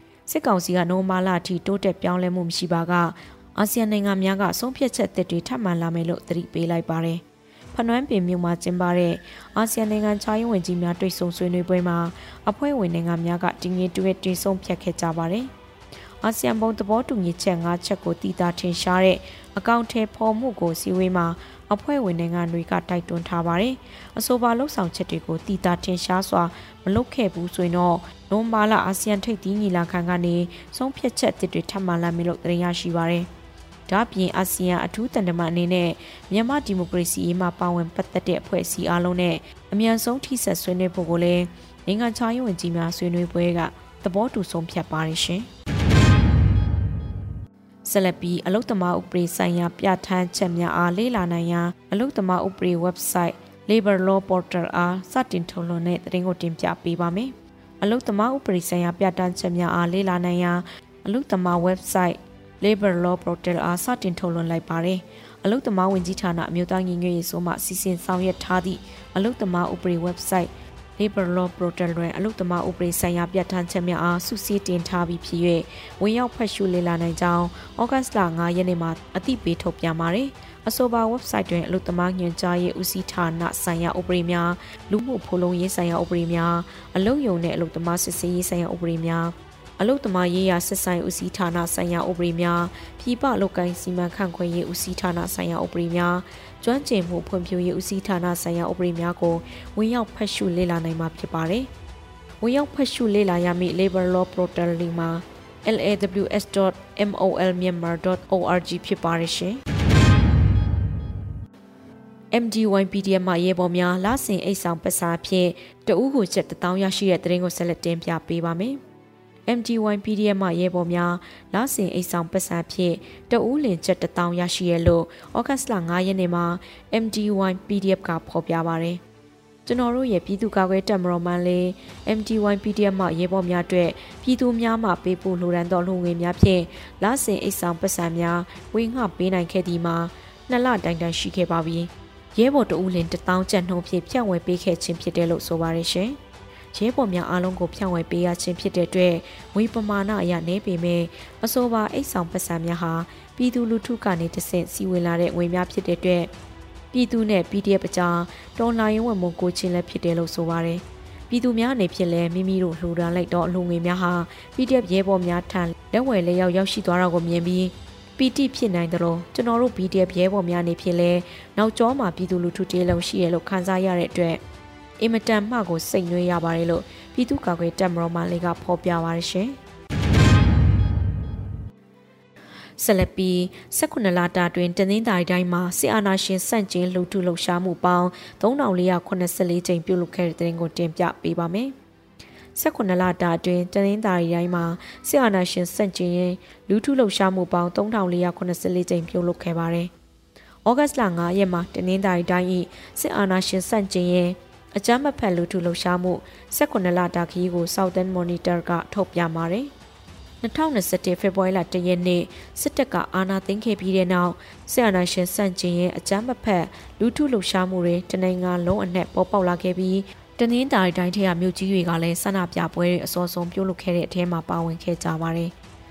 စစ်ကောင်စီကနိုမာလာထီတိုးတက်ပြောင်းလဲမှုမရှိပါကအာဆီယံနိုင်ငံများကဆုံးဖြတ်ချက်သစ်တွေထပ်မံလာမယ်လို့သတိပေးလိုက်ပါတယ်။ ဖနွမ်းပင်မြို့မှာကျင်းပတဲ့အာဆီယံနိုင်ငံခြားရေးဝန်ကြီးများတွေ့ဆုံဆွေးနွေးပွဲမှာအဖွဲ့ဝင်နိုင်ငံများကတင်ငင်တွေ့တွေ့ဆုံဖြတ်ခဲ့ကြပါတယ်။အာဆီယံဘုံသဘောတူညီချက်၅ချက်ကိုတည်တာထင်ရှားတဲ့အကောင့်ထဲပေါ်မှုကိုစီဝေးမှာအဖွဲ့ဝင်နိုင်ငံတွေကတိုက်တွန်းထားပါတယ်။အဆိုပါလှုပ်ဆောင်ချက်တွေကိုတည်တာထင်ရှားစွာမလုပ်ခဲ့ဘူးဆိုရင်တော့နိုမာလာအာဆီယံထိပ်သီးညီလာခံကနေဆုံးဖြတ်ချက်အသစ်တွေထပ်မံလာမယ်လို့သိရရှိပါရတယ်။ ဒါ့ပြင်အာဆီယံအထူးတန်တမန်အနေနဲ့မြန်မာဒီမိုကရေစီရေးမှာပါဝင်ပတ်သက်တဲ့အဖွဲ့အစည်းအလုံးနဲ့အမြန်ဆုံးထိစပ်ဆွေးနွေးဖို့ကိုလည်းနိုင်ငံခြားရေးဝန်ကြီးများဆွေးနွေးပွဲကသဘောတူဆုံးဖြတ်ပါတယ်ရှင်။ဆက်လက်ပြီးအလုတ်သမားဥပဒေဆိုင်ရာပြဋ္ဌာန်းချက်များအားလေ့လာနိုင်ရန်အလုတ်သမားဥပဒေ website Labor Law Portal အားစတင်ထုတ်လွှင့်တဲ့သတင်းကိုတင်ပြပေးပါမယ်။အလုတ်သမားဥပဒေဆိုင်ရာပြဋ္ဌာန်းချက်များအားလေ့လာနိုင်ရန်အလုတ်သမား website Labor Law Portal အားစတင်ထုတ်လွှင့်လိုက်ပါတယ်။အလုတ်သမားဝင်ကြီးဌာနအမျိုးသားညီညွတ်ရေးဆိုမှစီစဉ်ဆောင်ရွက်ထားသည့်အလုတ်သမားဥပဒေ website Labor Law Portal တွင်အလုပ်သမားဥပဒေဆိုင်ရာပြဋ္ဌာန်းချက်များအားစုစည်းတင်ထားပြီးဖြစ်၍ဝင်ရောက်ဖတ်ရှုလေ့လာနိုင်ကြောင်းဩဂတ်စ်လ9ရက်နေ့မှာအသိပေးထုတ်ပြန်ပါတယ်။အဆိုပါ website တွင်အလုပ်သမားညွှန်ကြားရေးဦးစီးဌာနဆိုင်ရာဥပဒေများလူမှုဖူလုံရေးဆိုင်ရာဥပဒေများအလုပ်ယုံနဲ့အလုပ်သမားစစ်ဆေးရေးဆိုင်ရာဥပဒေများ အလုတ်သမားရေးရာဆက်ဆိုင်ဦးစီးဌာနဆိုင်ရာဥပဒေများပြည်ပအလုပ်ကိုင်းစီမံခန့်ခွဲရေးဦးစီးဌာနဆိုင်ရာဥပဒေများကျွမ်းကျင်မှုဖွံ့ဖြိုးရေးဦးစီးဌာနဆိုင်ရာဥပဒေများကိုဝင်ရောက်ဖတ်ရှုလေ့လာနိုင်မှာဖြစ်ပါတယ်။ဝင်ရောက်ဖတ်ရှုလေ့လာရမည့် Labor Law Portal လီမှာ laws.molmyanmar.org ဖြစ်ပါရရှင်။ MDY PDF မှာရေပေါ်များလဆင်အိတ်ဆောင်ပစာဖြင့်တအူးကိုချက်တထောင်ရရှိတဲ့တရင်ကိုဆက်လက်တင်ပြပေးပါမယ်။ MD1 PDF မှရဲဘော်များလဆင်အိတ်ဆောင်ပတ်စံဖြင့်တဦးလင်ချက်တထောင်ရရှိရလို့ဩဂတ်စ်လ9ရက်နေ့မှာ MD1 PDF ကဖော်ပြပါရယ်ကျွန်တော်တို့ရဲ့ပြည်သူ့ကာကွယ်တပ်မတော်မှလည်း MD1 PDF မှရဲဘော်များအတွက်ပြည်သူများမှပေးပို့လှူဒန်းသောလူငွေများဖြင့်လဆင်အိတ်ဆောင်ပတ်စံများဝေငှပေးနိုင်ခဲ့သည်မှာနှစ်လတိုင်တိုင်ရှိခဲ့ပါပြီရဲဘော်တဦးလင်တထောင်ကျပ်နှုန်းဖြင့်ဖြန့်ဝေပေးခဲ့ခြင်းဖြစ်တယ်လို့ဆိုပါရရှင်။ ရဲဘော်များအားလုံးကိုဖြန့်ဝေပေးရခြင်းဖြစ်တဲ့အတွက်ငွေပမာဏအရနေပေမဲ့အဆိုပါအိတ်ဆောင်ပတ်စံများဟာပြည်သူလူထုကနေတဆင့်စီဝင်လာတဲ့ငွေများဖြစ်တဲ့အတွက်ပြည်သူနဲ့ PDF အကြားတော်လှန်ရေးဝန်မှုကိုချင်းလည်းဖြစ်တယ်လို့ဆိုပါတယ်ပြည်သူများအနေဖြင့်လည်းမိမိတို့လှူဒါန်းလိုက်တော့အလှူငွေများဟာ PDF ရဲဘော်များထံလက်ဝယ်လက်ရောက်ရောက်ရှိသွားတာကိုမြင်ပြီးပီတိဖြစ်နိုင်တယ်လို့ကျွန်တော်တို့ PDF ရဲဘော်များအနေဖြင့်လည်းနောက်ကျောမှာပြည်သူလူထုတေးလုံးရှိရလို့ခန်းစားရတဲ့အတွက် အင်မတန်မှကိုစိတ်နှွေးရပါတယ်လို့ပြည်သူ့ကာကွယ်တပ်မတော်မှလည်းကဖော်ပြပါရရှင်ဆလပီ19လတာတွင်တနင်္သာရီတိုင်းမှာစစ်အာဏာရှင်စန့်ကျင်လှုပ်ထုလှုပ်ရှားမှုပေါင်း3484ကြိမ်ပြုလုပ်ခဲ့တဲ့တဲ့ရင်ကိုတင်ပြပေးပါမယ်။19လတာအတွင်းတနင်္သာရီတိုင်းမှာစစ်အာဏာရှင်စန့်ကျင်ရင်လူထုလှုပ်ရှားမှုပေါင်း3484ကြိမ်ပြုလုပ်ခဲ့ပါတယ်။ဩဂတ်စ်လ9ရက်မှာတနင်္သာရီတိုင်း၏စစ်အာဏာရှင်စန့်ကျင်ရင် အကြမ်းမဖက်လူထုလှုပ်ရှားမှု18လတာခီးကို Southern Monitor ကထုတ်ပြန်ပါတယ်2021ဖေဖော်ဝါရီလ1ရက်နေ့စစ်တပ်ကအာဏာသိမ်းခဲ့ပြီးတဲ့နောက်ဆီယနာရှင်စန့်ကျင်ရဲ့အကြမ်းမဖက်လူထုလှုပ်ရှားမှုတွေတနိုင်ငံလုံးအနှက်ပေါ်ပေါက်လာခဲ့ပြီးတနင်္သာရီတိုင်းထဲကမြို့ကြီးတွေကလည်းဆန္ဒပြပွဲတွေအစောဆုံးပြုလုပ်ခဲ့တဲ့အထဲမှာပါဝင်ခဲ့ကြပါတယ်။